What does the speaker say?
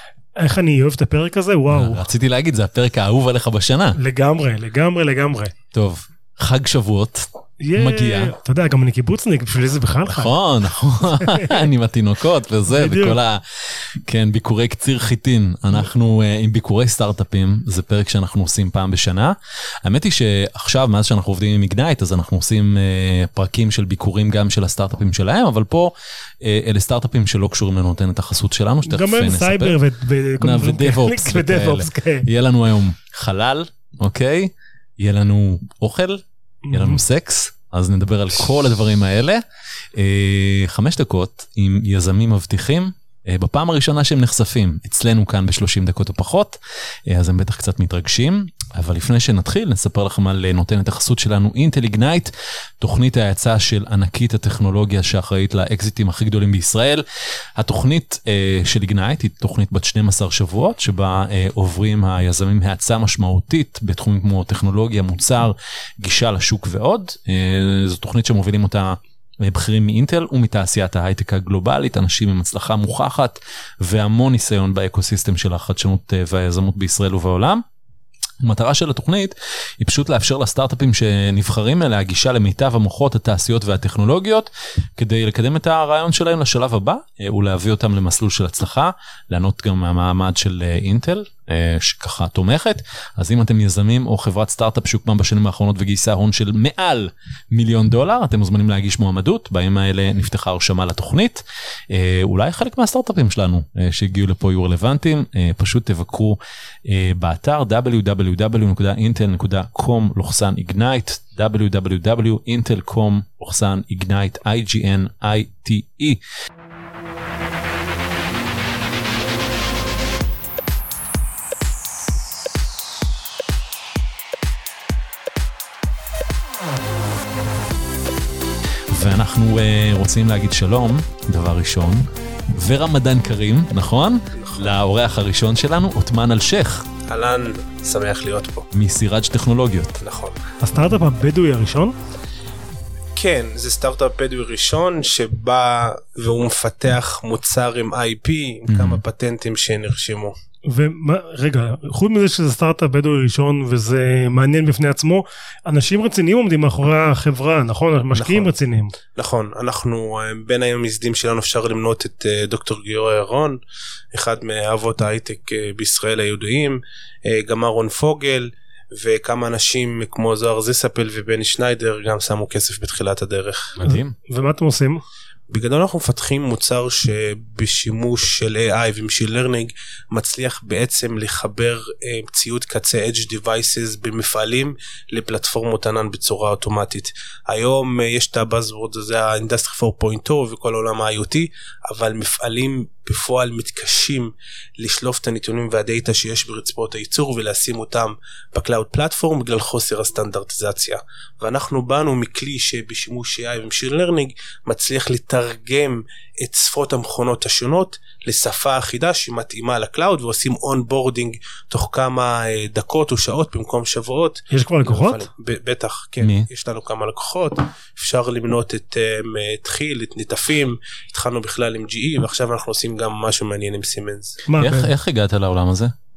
איך אני אוהב את הפרק הזה? וואו. רציתי להגיד, זה הפרק האהוב עליך בשנה. לגמרי, לגמרי, לגמרי. טוב, חג שבועות, יהיה- מגיע. אתה יודע, גם אני קיבוצניק, בשבילי זה בכלל חג. נכון, נכון, אני עם התינוקות וזה, בדיוק. וכל ה... כן, ביקורי קציר חיטין. אנחנו אה, עם ביקורי סטארט-אפים, זה פרק שאנחנו עושים פעם בשנה. האמת היא שעכשיו, מאז שאנחנו עובדים עם איגנייט, אז אנחנו עושים אה, פרקים של ביקורים גם של הסטארט-אפים שלהם, אבל פה אה, אלה סטארט-אפים שלא קשורים לנותן את החסות שלנו, שתכף גם אה, הם נספר. סייבר ו- וכל נא, מיני דברים ודאב-אופס כאלה. ודאב-אופס, כן. יהיה לנו היום חלל, אוקיי? יהיה לנו אוכל, יהיה לנו סקס, אז נדבר על כל הדברים האלה. אה, חמש דקות עם יזמים מבטיחים. אה, בפעם הראשונה שהם נחשפים אצלנו כאן ב-30 דקות או פחות, אה, אז הם בטח קצת מתרגשים. אבל לפני שנתחיל, נספר לכם על אה, נותנת החסות שלנו, אינטל איגנייט, תוכנית ההאצה של ענקית הטכנולוגיה שאחראית לאקזיטים הכי גדולים בישראל. התוכנית אה, של איגנייט היא תוכנית בת 12 שבועות, שבה אה, עוברים היזמים האצה משמעותית בתחומים כמו טכנולוגיה, מוצר, גישה לשוק ועוד. אה, זו תוכנית שמובילים אותה אה, בכירים מאינטל ומתעשיית ההייטק הגלובלית, אנשים עם הצלחה מוכחת והמון ניסיון באקוסיסטם של החדשנות אה, והיזמות בישראל ובעולם. המטרה של התוכנית היא פשוט לאפשר לסטארט-אפים שנבחרים אליה גישה למיטב המוחות, התעשיות והטכנולוגיות, כדי לקדם את הרעיון שלהם לשלב הבא אה, ולהביא אותם למסלול של הצלחה, לענות גם מהמעמד של אה, אינטל, אה, שככה תומכת. אז אם אתם יזמים או חברת סטארט-אפ שהוקמה בשנים האחרונות וגייסה הון של מעל מיליון דולר, אתם מוזמנים להגיש מועמדות, בימים האלה נפתחה הרשמה לתוכנית. אה, אולי חלק מהסטארט-אפים שלנו אה, שהגיעו לפה יהיו רלוונטיים, אה, פשוט תבקרו אה, באתר www.intel.com/ignite www.intel.com/ignite IGNITE ואנחנו אה, רוצים להגיד שלום, דבר ראשון, ורמדאן כרים, נכון? לאורח הראשון שלנו, עותמן אלשיך, אהלן, שמח להיות פה, מסיראג' טכנולוגיות. נכון. הסטארט-אפ הבדואי הראשון? כן, זה סטארט-אפ בדואי ראשון שבא והוא מפתח מוצר עם IP, עם כמה פטנטים שנרשמו. ומה, רגע, חוץ מזה שזה סטארט-אפ בדואי ראשון וזה מעניין בפני עצמו, אנשים רציניים עומדים מאחורי החברה, נכון? משקיעים נכון. רציניים. נכון, אנחנו אה, בין המייסדים שלנו אפשר למנות את אה, דוקטור גיורא ירון, אחד מאבות ההייטק אה, בישראל היהודיים, אה, גם אהרון פוגל. וכמה אנשים כמו זוהר זיסאפל ובני שניידר גם שמו כסף בתחילת הדרך. מדהים. ומה אתם עושים? בגדול אנחנו מפתחים מוצר שבשימוש של AI ומשל לרנינג מצליח בעצם לחבר אה, ציוד קצה Edge Devices במפעלים לפלטפורמות ענן בצורה אוטומטית. היום אה, יש את הבאזוורד הזה, ה-Industry 4.0 וכל עולם ה-IoT, אבל מפעלים בפועל מתקשים לשלוף את הנתונים והדאטה שיש ברצפות הייצור ולשים אותם בקלאוד פלטפורם בגלל חוסר הסטנדרטיזציה. ואנחנו באנו מכלי שבשימוש AI ומשל לרנינג מצליח לתרגם את שפות המכונות השונות לשפה אחידה שמתאימה לקלאוד ועושים אונבורדינג תוך כמה אה, דקות או שעות במקום שבועות. יש כבר לקוחות? ב- בטח, כן. מי? יש לנו כמה לקוחות, אפשר למנות את אה, את כי"ל, את נטפים, התחלנו בכלל עם GE ועכשיו אנחנו עושים גם משהו מעניין עם סימנס. מה, איך, ב- איך הגעת לעולם הזה?